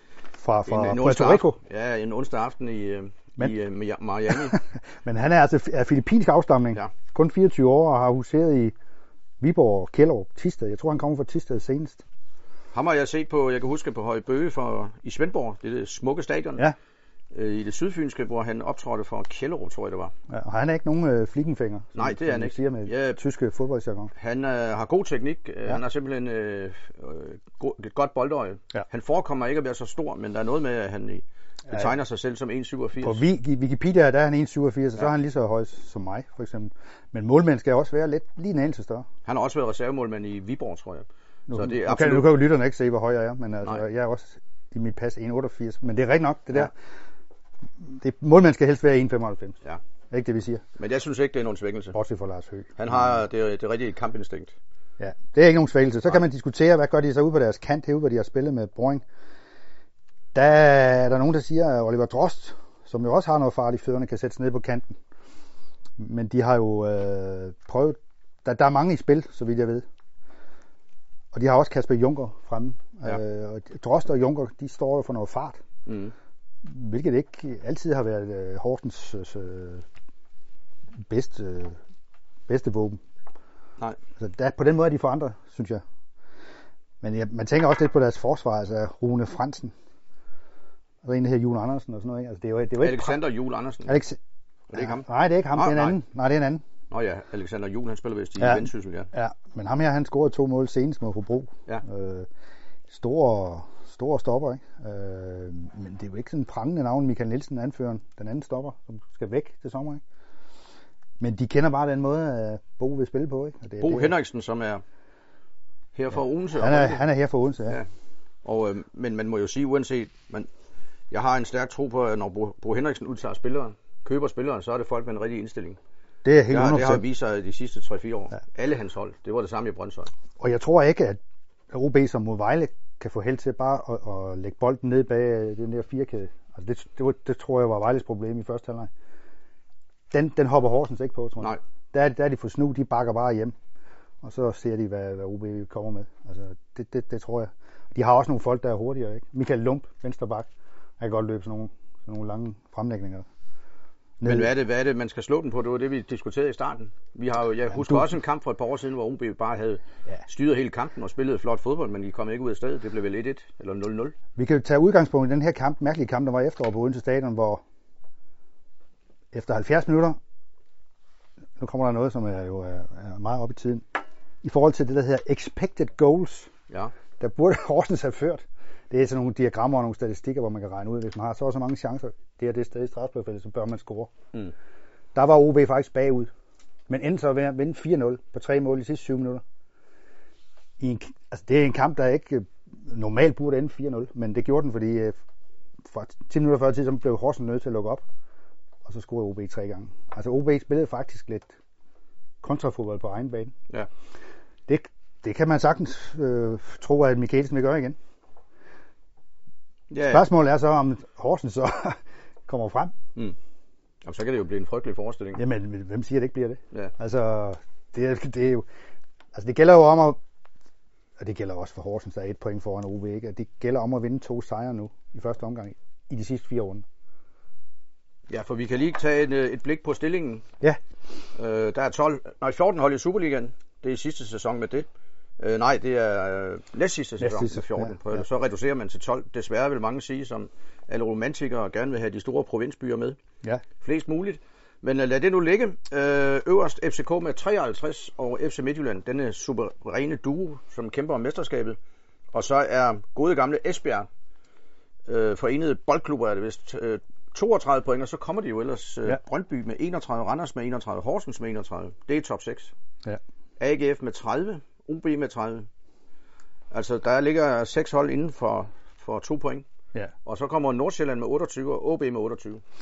fra, en, fra en Puerto onsdag Rico. aften. Ja, en onsdag aften i, øh, Men- i øh, Mia- Miami. Men han er altså af filippinsk afstamning. Ja. Kun 24 år og har huseret i Viborg, Kjellerup, Tisted. Jeg tror, han kommer fra Tisted senest. Ham har jeg set på, jeg kan huske på Høje Bøge for, i Svendborg, det, er det smukke stadion, Ja. øh, i det sydfynske, hvor han optrådte for Kjellerup, tror jeg det var. Ja, og han er ikke nogen øh, flikkenfinger, som, Nej, det er som han de ikke. siger med Ja. ja. tyske fodboldjargon. Han øh, har god teknik, ja. Ja. han har simpelthen øh, øh, go- et godt boldøje. Ja. Han forekommer ikke at være så stor, men der er noget med, at han i, betegner sig selv som 1,87. På Wiki- Wikipedia der er han 1,87, og så er han lige så høj som mig, for eksempel. Men målmænd skal også være lidt, lige en anelse større. Han har også været reservemålmand i Viborg, tror jeg. Nu, Så det er nu, kan, absolut- nu kan jo lytterne ikke se, hvor høj jeg er, men altså, Nej. jeg er også i mit pas 1,88. Men det er rigtigt nok, det Ja. der. Det, målmænd skal helst være 1,95. Ja. Er Ikke det, vi siger. Men jeg synes ikke, det er nogen svækkelse. Bortset fra Lars Høgh. Han Mm. har det, det rigtige kampinstinkt. Ja, det er ikke nogen svækkelse. Så Nej. kan man diskutere, hvad gør de så ude på deres kant herude, hvor de har spillet med Boring. Der er der nogen, der siger, at Oliver Drost, som jo også har noget farligt fødderne, kan sættes ned på kanten. Men de har jo øh, prøvet... Der, der er mange i spil, så vidt jeg ved. Og de har også Kasper Junker fremme. Ja. Ja. Øh, og Drost og Junker, de står jo for noget fart. Mm. Hvilket ikke altid har været øh, Horsens øh, bedste, øh, bedste våben. Nej. Altså, der, på den måde er de forandret, synes jeg. Men ja, man tænker også lidt på deres forsvar, altså Rune Fransen. Og så en, der hedder Jon Andersen og sådan noget. ikke? Altså, det er jo, det er jo ikke... Alexander Jul Andersen. Alex... Er det ikke ham? Nej, det er ikke ham. Nå, det er en nej. anden. Nej, det er en anden. Nå ja, Alexander Jul, han spiller vist i ja. Ja. Vendsyssel, ja. Ja, men ham her, han scorede to mål senest mod Hobro. Ja. Øh, store, store stopper, ikke? Øh, men det er jo ikke sådan en prangende navn, Michael Nielsen anfører den anden stopper, som skal væk til sommer, ikke? Men de kender bare den måde, at Bo vil spille på, ikke? Og det, Bo det, Henriksen, som er her fra Odense. han er, oprindeligt. han er her for Odense, ja. Ja. Og, øh, men man må jo sige, uanset, man, jeg har en stærk tro på, at når Bo, Bo Henriksen udtager spillere, køber spillere, så er det folk med en rigtig indstilling. Det er helt Det har, 100%. det har vist sig de sidste 3-4 år. Ja. Alle hans hold. Det var det samme i Brøndshøj. Og jeg tror ikke, at OB som mod Vejle kan få held til bare at, at lægge bolden ned bag øh, den der firkæde. Altså det, det, var, det tror jeg var Vejles problem i første halvleg. Den, den hopper Horsens ikke på, tror jeg. Nej. Der, er- der er de for snu, de bakker bare hjem. Og så ser de, hvad, hvad OB kommer med. Altså det, det, det tror jeg. De har også nogle folk, der er hurtigere. Ikke? Michael Lump, venstre bak, han kan godt løbe sådan nogle, sådan nogle lange fremlægninger. Ned. Men hvad er, det, hvad er det, man skal slå dem på? Det var det, vi diskuterede i starten. Vi har jo, jeg husker også en kamp for et par år siden, hvor OB bare havde Ja. styret hele kampen og spillet flot fodbold, men de kom ikke ud af stedet. Det blev vel 1-1 eller 0-0. Vi kan jo tage udgangspunkt i den her kamp, mærkelige kamp, der var i efteråret på Odense Stadion, hvor efter 70 minutter, nu kommer der noget, som er jo er, er meget op i tiden, i forhold til det, der hedder expected goals, Ja. der burde Horsens have ført. Det er sådan nogle diagrammer og nogle statistikker, hvor man kan regne ud, hvis man har så og så mange chancer, det er det sted i strafbefældet, så bør man score. Mm. Der var OB faktisk bagud, men endte så ved at vinde 4-0 på tre mål i sidste 7 minutter. I en, altså det er en kamp, der ikke øh, normalt burde ende 4-0, men det gjorde den, fordi øh, for 10 minutter før tid, så blev Horsens nødt til at lukke op, og så scorede OB tre gange. Altså OB spillede faktisk lidt kontrafodbold på egen bane. Ja. Det, det kan man sagtens øh, tro, at Mikkelsen vil gøre igen. Ja, Spørgsmålet er så, om Horsens så kommer frem. Jamen, så kan det jo blive en frygtelig forestilling. Jamen, hvem siger, det ikke bliver det? Ja. Altså, det, er- det, er jo, altså, det gælder jo om at... Og det gælder også for Horsens, der er et point foran OB, ikke? Og det gælder om at vinde to sejre nu i første omgang i de sidste fire runder. ja, for vi kan lige tage en, øh, et blik på stillingen. Ja. Øh, der er 12, nej, 14 hold i Superligaen. Det er sidste sæson med det. Øh, nej, det er øh, næst sidste sæson sidste, med 14. Ja, ja, ja. ja. Så reducerer man til 12. Desværre vil mange sige, som alle romantikere gerne vil have de store provinsbyer med. Ja. Flest muligt. Men øh, lad det nu ligge. Øh, øverst FCK med 53 og FC Midtjylland, denne suveræne duo, som kæmper om mesterskabet. Og så er gode gamle Esbjerg øh, forenede boldklubber er det vist, øh, 32 point, og så kommer de jo ellers øh, Ja. ja. Brøndby med 31, Randers med 31, Horsens med 31. Det er top 6. Ja. AGF med 30, OB med 30. Altså, der ligger seks hold inden for, for to point. Ja. Og så kommer Nordsjælland med 28 og OB med 28.